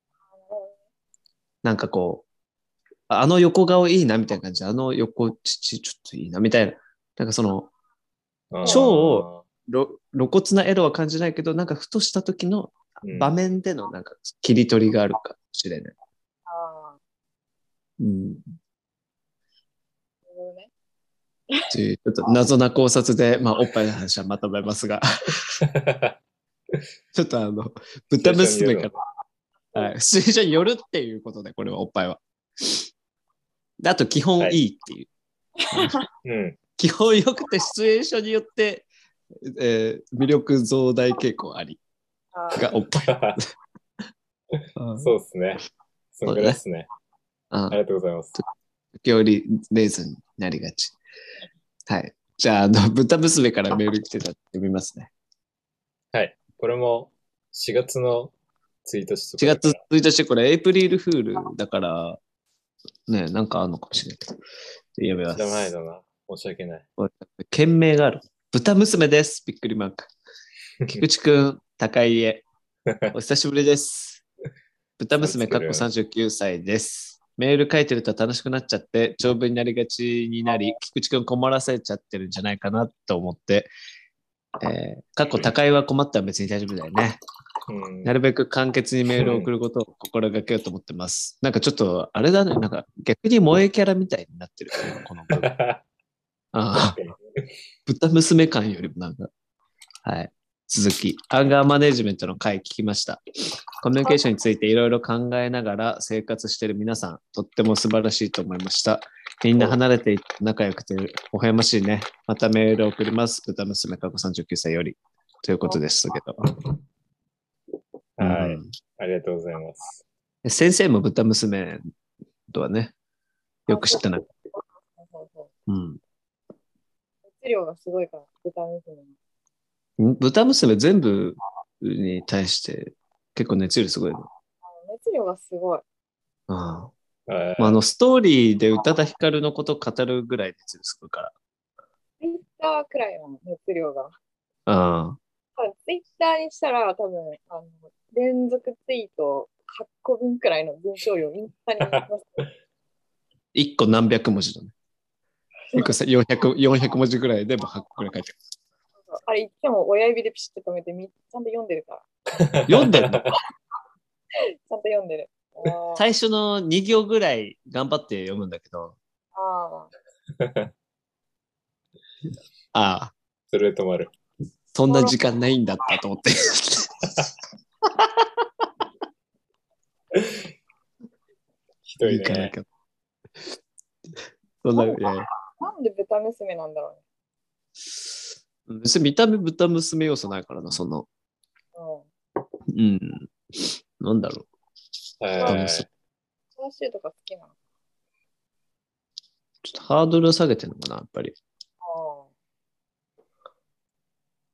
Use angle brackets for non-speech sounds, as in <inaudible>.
なんかこう、ああの横顔いいなみたいな感じ、あの横乳ちょっといいなみたいな。なんかその、あー超、ろ露骨なエロは感じないけど、なんかふとした時のうん場面でのなんか切り取りがあるかもしれない。あうん、ー、なるほどね。というちょっと謎な考察で、まあ、おっぱいの話はまとめますが、 <laughs> ちょっとあの、豚娘から、はい、シチュエーションによるっていうことで、これはおっぱいは。であと、基本いいっていう。うん。 <laughs> 基本よくて、シチュエーションによって、えー魅力増大傾向ありあーがおっぱい。そうですね。そんぐらいですね。うんありがとうございます。時折レーズンになりがち。はい。じゃあ、あの、 <laughs> 豚娘からメール来てたって読みますね。これも4月のツイートしと4こうか月1な日、これ、エイプリルフールだから、ね、なんかあるのかもしれないけど。読みま知らないす。だな。申し訳ない。件名がある。豚娘です。びっくりマーク。菊池くん、高い家。お久しぶりです。豚娘、かっこ39歳です。メール書いてると楽しくなっちゃって、長文になりがちになり、菊池くん困らせちゃってるんじゃないかなと思って、えー、かっこ高いは困ったら別に大丈夫だよね。うんな <laughs> るべく簡潔にメールを送ることを心がけようと思ってます。なんかちょっと、あれだね、なんか逆に萌えキャラみたいになってる、この <laughs> 文ああ確か豚娘感よりもなんか。はい。続き、アンガーマネジメントの回聞きました。コミュニケーションについていろいろ考えながら生活している皆さん、とっても素晴らしいと思いました。みんな離れていって仲良くて、おやましいね。またメール送ります。豚娘過去39歳より。ということですけど。はいうんありがとうございます。先生も豚娘とはね、よく知ってない。そうそうそううん。熱量がすごいから、豚娘の。豚娘全部に対して結構熱量すごいの。あの熱量がすごい。あえあまあ、あのストーリーで宇多田ヒカルのこと語るぐらい熱量すごいから。ツイッターくらいの熱量が。あ多分ツイッターにしたら、多分あの連続ツイート8個分くらいの文章量、インスタに載せて1個何百文字だね。結構さ400、400文字ぐらいでも8個ぐらい書いてあれ、いつも親指でピシッと止めてみ、ちゃんと読んでるかあら。る。読んで <laughs> るのちゃんと読んでる。あー最初の2行ぐらい頑張って読むんだけど、あー。ああ、 <laughs> それで止まる。そんな時間ないんだったと思って。ひどいいいかなね。きゃ。そんな、ええなんで豚娘なんだろ別に見た目豚娘要素ないからな、その。うね。ううん。ん。なんだろう。え豚ー娘チャーシューとか好きなの。ちょっとハードルを下げてるのかな、やっぱり。あ